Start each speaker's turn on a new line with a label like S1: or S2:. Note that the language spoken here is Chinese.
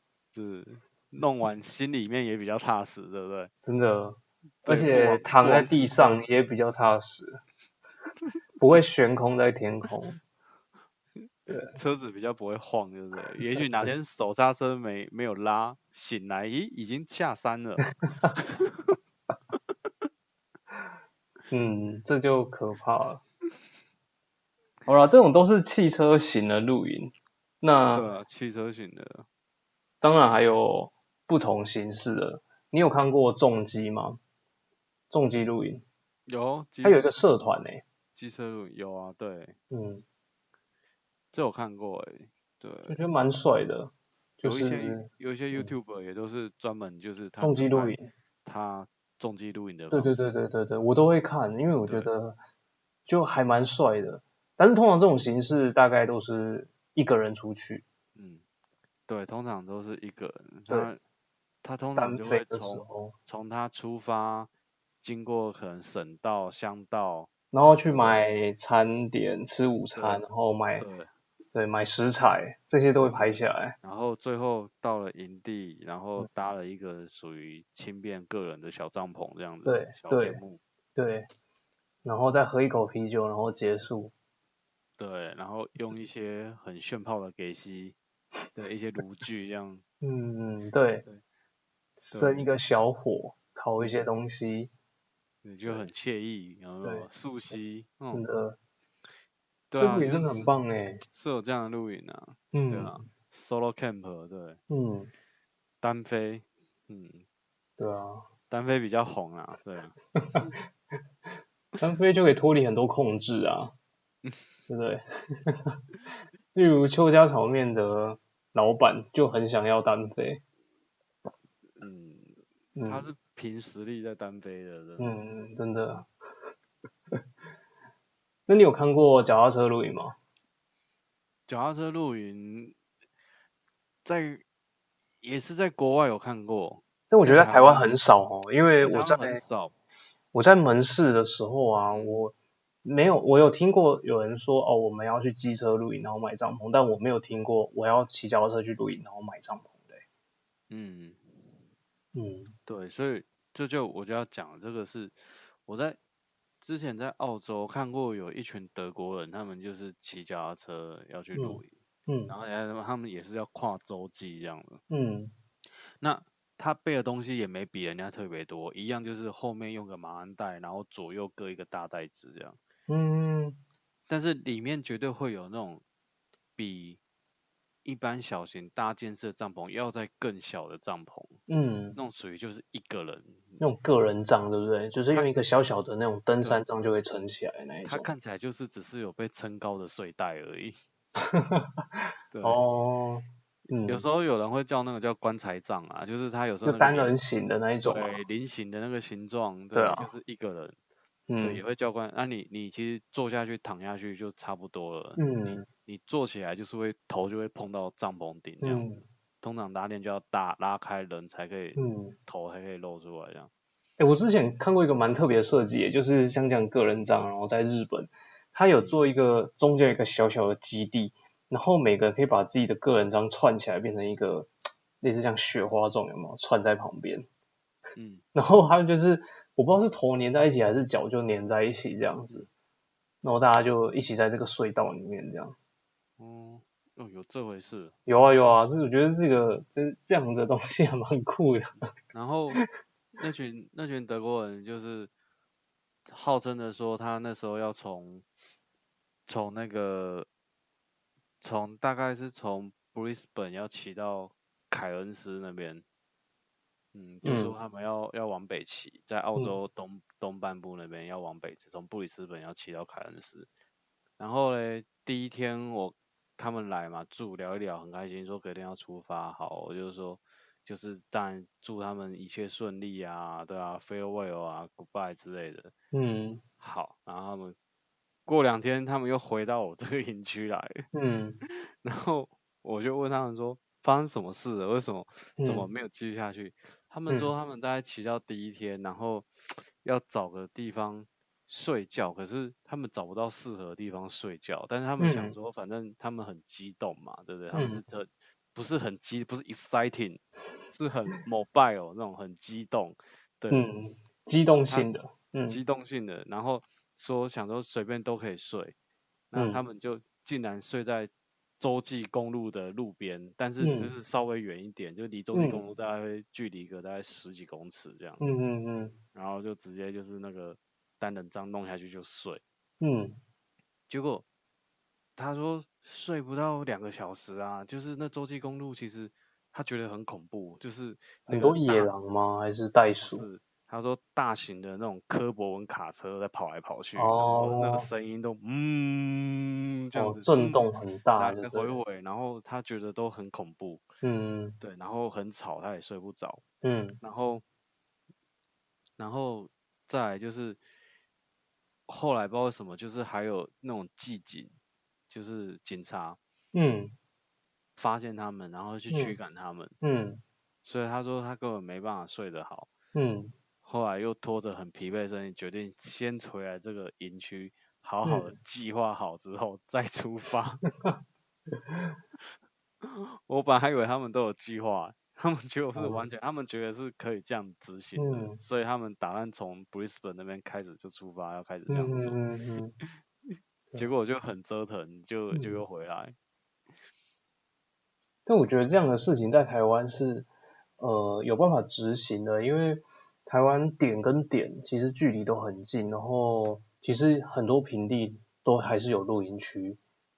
S1: 是弄完心里面也比较踏实，对不对？
S2: 真
S1: 对
S2: 的。
S1: 不
S2: 而且
S1: 枉
S2: 躺
S1: 不
S2: 在
S1: 枉
S2: 地
S1: 此
S2: 上也比较踏实，不会悬空在天空。
S1: 车子比较不会晃，对不对？也许哪天手刹车没没有拉，醒来咦已经下山 了，
S2: 嗯，这就可怕了。好了，这种都是汽车型的露营，
S1: 对
S2: 那
S1: 啊，汽车型的
S2: 当然还有不同形式的。你有看过重机吗？重机露营，
S1: 有机
S2: 它有一个社团呢、
S1: 机车路有啊，对，
S2: 嗯，
S1: 这我看过诶、对，
S2: 我觉得蛮帅的，就
S1: 有一些
S2: 是
S1: 有一些
S2: 嗯
S1: YouTube 也都是专门就是他
S2: 重
S1: 只
S2: 机露
S1: 拍
S2: 营。
S1: 他重机露营的方
S2: 对对
S1: 式，
S2: 对对对对，我都会看，因为我
S1: 对
S2: 觉得就还蛮帅的。但是通常这种形式大概都是一个人出去，
S1: 嗯，对，通常都是一个人，
S2: 对
S1: 他他通常
S2: 单
S1: 就
S2: 飞
S1: 会
S2: 的时
S1: 从
S2: 候，
S1: 从他出发，经过可能省道、乡道，
S2: 然后去买餐点、吃午餐，然后买
S1: 对，
S2: 对买食材，这些都会拍下来。
S1: 然后最后到了营地，然
S2: 嗯
S1: 后搭了一个属于轻便个人的小帐篷这样子，
S2: 对
S1: 小
S2: 对
S1: 天幕，
S2: 对，然后再喝一口啤酒，然后结束。
S1: 对，然后用一些很炫炮的给息，对，一些炉具这样，
S2: 嗯，对
S1: 对，
S2: 生一
S1: 对
S2: 个小火，烤一些东西，
S1: 你就很惬意，然
S2: 对
S1: 后溯溪，
S2: 真
S1: 嗯，
S2: 的，
S1: 对
S2: 这
S1: 啊，
S2: 露营
S1: 就
S2: 真的
S1: 是
S2: 很棒哎。
S1: 是有这样的露营啊，对
S2: 嗯
S1: 啊，solo camp 对，
S2: 嗯，
S1: 单飞，嗯，
S2: 对啊，
S1: 单飞比较红啊，对 啊，
S2: 单飞就可以脱离很多控制啊，
S1: 嗯
S2: 对不对？ 例如邱家炒面的老板就很想要单飞，
S1: 嗯，他
S2: 嗯
S1: 是凭实力在单飞的，对
S2: 嗯，真的。 那你有看过脚踏车露营吗？
S1: 脚踏车露营，在也是在国外有看过，
S2: 但我觉得
S1: 在
S2: 在
S1: 台
S2: 台湾
S1: 湾
S2: 很少哦，因为
S1: 啊台
S2: 我
S1: 湾
S2: 在
S1: 很少，
S2: 我在门市的时候啊，我没有，我有听过有人说哦，我们要去机车露营，然后买帐篷，但我没有听过我要骑脚踏车去露营，然后买帐篷的欸。
S1: 嗯，
S2: 嗯
S1: 对，所以这就我就要讲这个是我在之前在澳洲看过有一群德国人，他们就是骑脚踏车要去露营，
S2: 嗯
S1: 然后他们他们也是要跨洲际这样的，
S2: 嗯
S1: 那他背的东西也没比人家特别多，一样就是后面用个马鞍带，然后左右各一个大袋子这样。
S2: 嗯
S1: 但是里面绝对会有那种比一般小型搭建式的帐篷要再更小的帐篷，
S2: 嗯，
S1: 那种属于就是一个人，
S2: 那种个人帐对不对？就是用一个小小的那种登
S1: 对
S2: 山帐就可以撑起来的那一
S1: 它
S2: 种。
S1: 看起来就是只是有被撑高的睡袋而 已。对，
S2: 哦，嗯，
S1: 有时候有人会叫那个叫棺材帐啊，就是它有时候那
S2: 就
S1: 个
S2: 单
S1: 菱
S2: 人型的那一种啊。
S1: 对菱形的那个形状，
S2: 对
S1: 对，
S2: 啊
S1: 就是一个人，对，也
S2: 嗯
S1: 会叫棺。那、你你其实坐下去躺下去就差不多了，
S2: 嗯
S1: 你坐起来就是会头就会碰到帐篷顶这样。
S2: 嗯
S1: 通常拉链就要大拉开，人才可以
S2: 嗯。
S1: 头才可以露出来这样。
S2: 哎，我之前看过一个蛮特别的设计，就是像这样个人帐，然后在日本，它有做一个中间有一个小小的基地，然后每个人可以把自己的个人帐串起来，变成一个类似像雪花状，有没有串在旁边？
S1: 嗯，
S2: 然后还有就是，我不知道是头粘在一起还是脚就粘在一起这样子，然后大家就一起在这个隧道里面这样。
S1: 哦，哦，有这回事。
S2: 有啊有啊，这我觉得这个这这样子的东西还蛮酷的。
S1: 然后那群那群德国人就是号称的说，他那时候要从从那个从大概是从 Brisbane 要骑到凯恩斯那边。嗯，就说
S2: 嗯
S1: 他们要要往北骑，在澳
S2: 嗯
S1: 洲东东半部那边要往北骑，从布里斯本要骑到凯恩斯。然后嘞，第一天我他们来嘛，住聊一聊，很开心，说隔天要出发，好，我就说就是当然祝他们一切顺利啊，对啊，farewell 啊，goodbye 之类的。
S2: 嗯
S1: 好，然后他们过两天他们又回到我这个营区来，
S2: 嗯
S1: 然后我就问他们说发生什么事了，为什么
S2: 嗯
S1: 怎么没有继续下去？他们
S2: 嗯
S1: 说他们大概骑到第一天，然后要找个地方睡觉，可是他们找不到适合的地方睡觉。但是他们想
S2: 嗯
S1: 说，反正他们很激动嘛，对不对？他们
S2: 嗯
S1: 是这不是很激，不是 exciting，是很 mobile 那种很激动，对，
S2: 嗯，机动性的，嗯
S1: 机动性的，然后说想说随便都可以睡，那他
S2: 嗯
S1: 们就竟然睡在洲际公路的路边，但是就
S2: 嗯
S1: 是稍微远一点，就离洲际公
S2: 嗯
S1: 路大概距离个大概十几公尺这样，
S2: 嗯嗯嗯
S1: 然后就直接就是那个单人帐弄下去就睡，
S2: 嗯，
S1: 结果他说睡不到两个小时啊，就是那洲际公路其实他觉得很恐怖，就是那
S2: 很
S1: 个
S2: 多野
S1: 大
S2: 狼吗？还是袋鼠？
S1: 是，他说大型的那种科博文卡车在跑来跑去，然后那
S2: 哦
S1: 个声音都嗯这样
S2: 哦
S1: 子，
S2: 震
S1: 嗯
S2: 动很
S1: 来
S2: 大，对
S1: 来
S2: 不对
S1: 回？回，然后他觉得都很恐怖，
S2: 嗯
S1: 对，然后很吵，他也睡不着，
S2: 嗯
S1: 然后然后再来就是后来不知道为什么，就是还有那种骑警，就是警察
S2: 嗯
S1: 发现他们，然后去驱
S2: 嗯
S1: 赶他们，
S2: 嗯
S1: 所以他说他根本没办法睡得好。
S2: 嗯
S1: 后来又拖着很疲惫的身体，决定先回来这个营区，好好
S2: 嗯
S1: 的计划好之后再出 发。 我本来还以为他们都有计划，他们结果是完全，他们觉得是可以这样执行的，
S2: 哦嗯
S1: 所以他们打算从 Brisbane 那边开始就出发，要开始这样
S2: 嗯
S1: 做。
S2: 嗯嗯，
S1: 结果就很折腾，就就
S2: 嗯
S1: 又回来。
S2: 但我觉得这样的事情在台湾是呃有办法执行的，因为台湾点跟点其实距离都很近，然后其实很多平地都还是有露营区，